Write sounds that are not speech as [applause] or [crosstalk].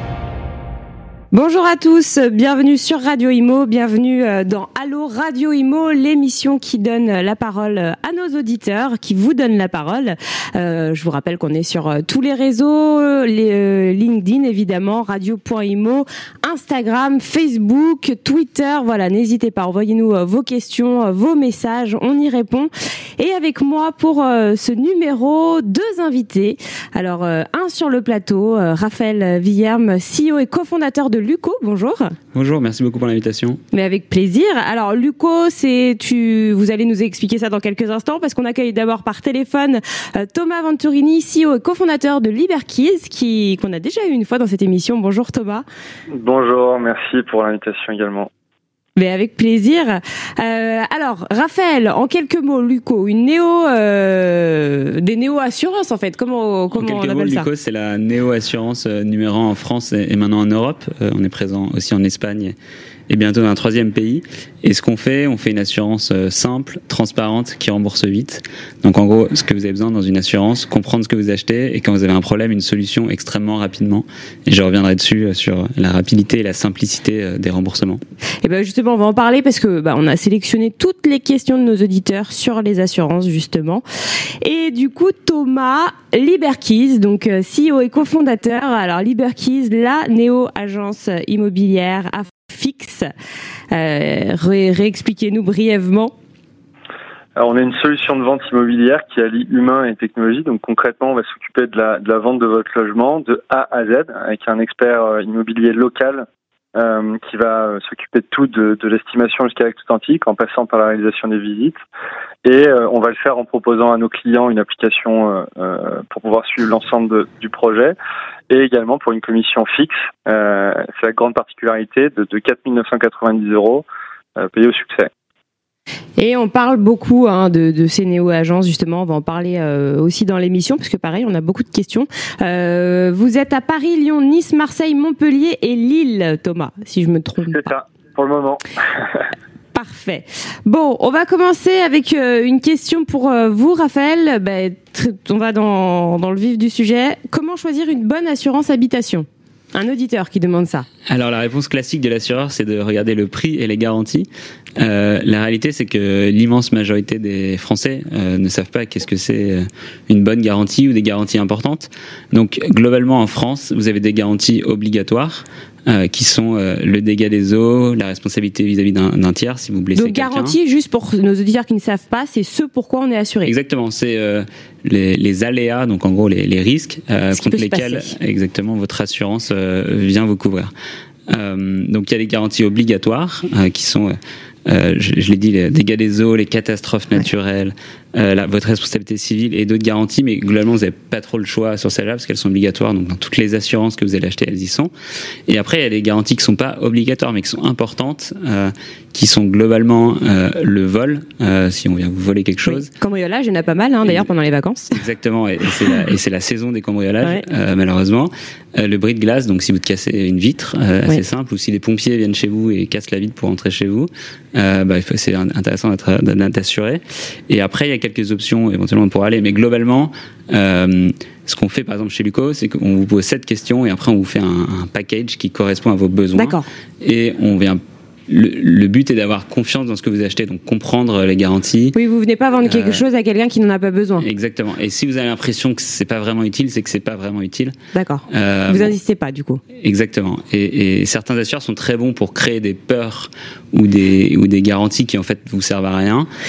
Bonjour à tous, bienvenue sur Radio Imo, bienvenue euh, dans Allo Radio Imo, l'émission qui donne la parole à nos auditeurs, qui vous donne la parole. Euh, je vous rappelle qu'on est sur euh, tous les réseaux, les, LinkedIn évidemment, radio.imo, Instagram, Facebook, Twitter. Voilà, n'hésitez pas, envoyez-nous vos questions, vos messages, on y répond. Et avec moi pour ce numéro, deux invités. Alors, un sur le plateau, Raphaël Villerme, CEO et cofondateur de Luco. Bonjour. Bonjour, merci beaucoup pour l'invitation. Mais avec plaisir. Alors Luco, c'est tu, vous allez nous expliquer ça dans quelques instants parce qu'on accueille d'abord par téléphone euh, Thomas Venturini, CEO et cofondateur de Liberkeys, qui qu'on a déjà eu une fois dans cette émission. Bonjour Thomas. Bonjour, merci pour l'invitation également. Mais avec plaisir. Euh, alors, Raphaël, en quelques mots, Luco, une néo, euh, des néo assurances en fait. Comment, comment en quelques on mots, ça? Luco, c'est la néo assurance euh, numéro 1 en France et maintenant en Europe. Euh, on est présent aussi en Espagne et bientôt dans un troisième pays. Et ce qu'on fait, on fait une assurance euh, simple, transparente, qui rembourse vite. Donc en gros, ce que vous avez besoin dans une assurance, comprendre ce que vous achetez et quand vous avez un problème, une solution extrêmement rapidement. Et je reviendrai dessus euh, sur la rapidité et la simplicité euh, des remboursements. Et ben justement, on va en parler parce que bah, on a sélectionné toutes les questions de nos auditeurs sur les assurances justement. Et du coup, Thomas Liberkeys, donc CEO et cofondateur. Alors Liberkeys, la néo agence immobilière fixe. Euh, réexpliquez-nous brièvement. Alors, on a une solution de vente immobilière qui allie humain et technologie. Donc concrètement, on va s'occuper de la, de la vente de votre logement de A à Z avec un expert euh, immobilier local euh, qui va euh, s'occuper de tout, de, de l'estimation jusqu'à l'acte authentique, en passant par la réalisation des visites. Et euh, on va le faire en proposant à nos clients une application euh, pour pouvoir suivre l'ensemble du projet, et également pour une commission fixe. C'est la grande particularité de, de 4 990 euros payés au succès. Et on parle beaucoup hein, de, de, ces néo-agences, justement, on va en parler euh, aussi dans l'émission, parce que pareil, on a beaucoup de questions. Euh, vous êtes à Paris, Lyon, Nice, Marseille, Montpellier et Lille, Thomas, si je me trompe C'est ça, pour le moment. [laughs] [laughs] Parfait. Bon, on va commencer avec euh, une question pour vous, Raphaël. Ben, on va dans, dans le vif du sujet. Comment choisir une bonne assurance habitation? Un auditeur qui demande ça. Alors la réponse classique de l'assureur, c'est de regarder le prix et les garanties. Euh, la réalité, c'est que l'immense majorité des Français euh, ne savent pas qu'est-ce que c'est euh, une bonne garantie ou des garanties importantes. Donc globalement en France, vous avez des garanties obligatoires euh, qui sont euh, le dégât des eaux, la responsabilité vis-à-vis d'un tiers si vous blessez Donc garantie, juste pour nos auditeurs qui ne savent pas, c'est ce pourquoi on est assuré. Exactement, c'est euh, les, les, aléas, donc en gros les, les risques contre lesquels exactement votre assurance vient vous couvrir. donc il y a des garanties obligatoires qui sont je, je l'ai dit, les dégâts des eaux, les catastrophes naturelles, euh, la, votre responsabilité civile et d'autres garanties, mais globalement, vous n'avez pas trop le choix sur celles-là parce qu'elles sont obligatoires. Donc, dans toutes les assurances que vous allez acheter, elles y sont. Et après, il y a des garanties qui sont pas obligatoires, mais qui sont importantes, euh, qui sont globalement euh, le vol, euh, si on vient vous voler quelque chose. Oui. Cambriolage, il y en a pas mal, hein, d'ailleurs, pendant les vacances. Exactement, et, et c'est la, la, saison des cambriolages, ouais. Euh, malheureusement. Euh, le bris de glace, donc si vous cassez une vitre, assez ouais. simple, ou si les pompiers viennent chez vous et cassent la vitre pour entrer chez vous, bah, c'est intéressant d'être assuré. Et après, il y a quelques options éventuellement pour aller, mais globalement, euh, ce qu'on fait par exemple chez Luco, c'est qu'on vous pose sept questions et après on vous fait un, un package qui correspond à vos besoins. Et on vient le, le, but est d'avoir confiance dans ce que vous achetez, donc comprendre les garanties. Oui, vous venez pas vendre quelque euh, chose à quelqu'un qui n'en a pas besoin. Exactement. Et si vous avez l'impression que c'est pas vraiment utile, c'est que c'est pas vraiment utile. D'accord. Euh, vous insistez pas du coup. Exactement. Et, et, certains assureurs sont très bons pour créer des peurs ou des ou des garanties qui en fait vous servent à rien.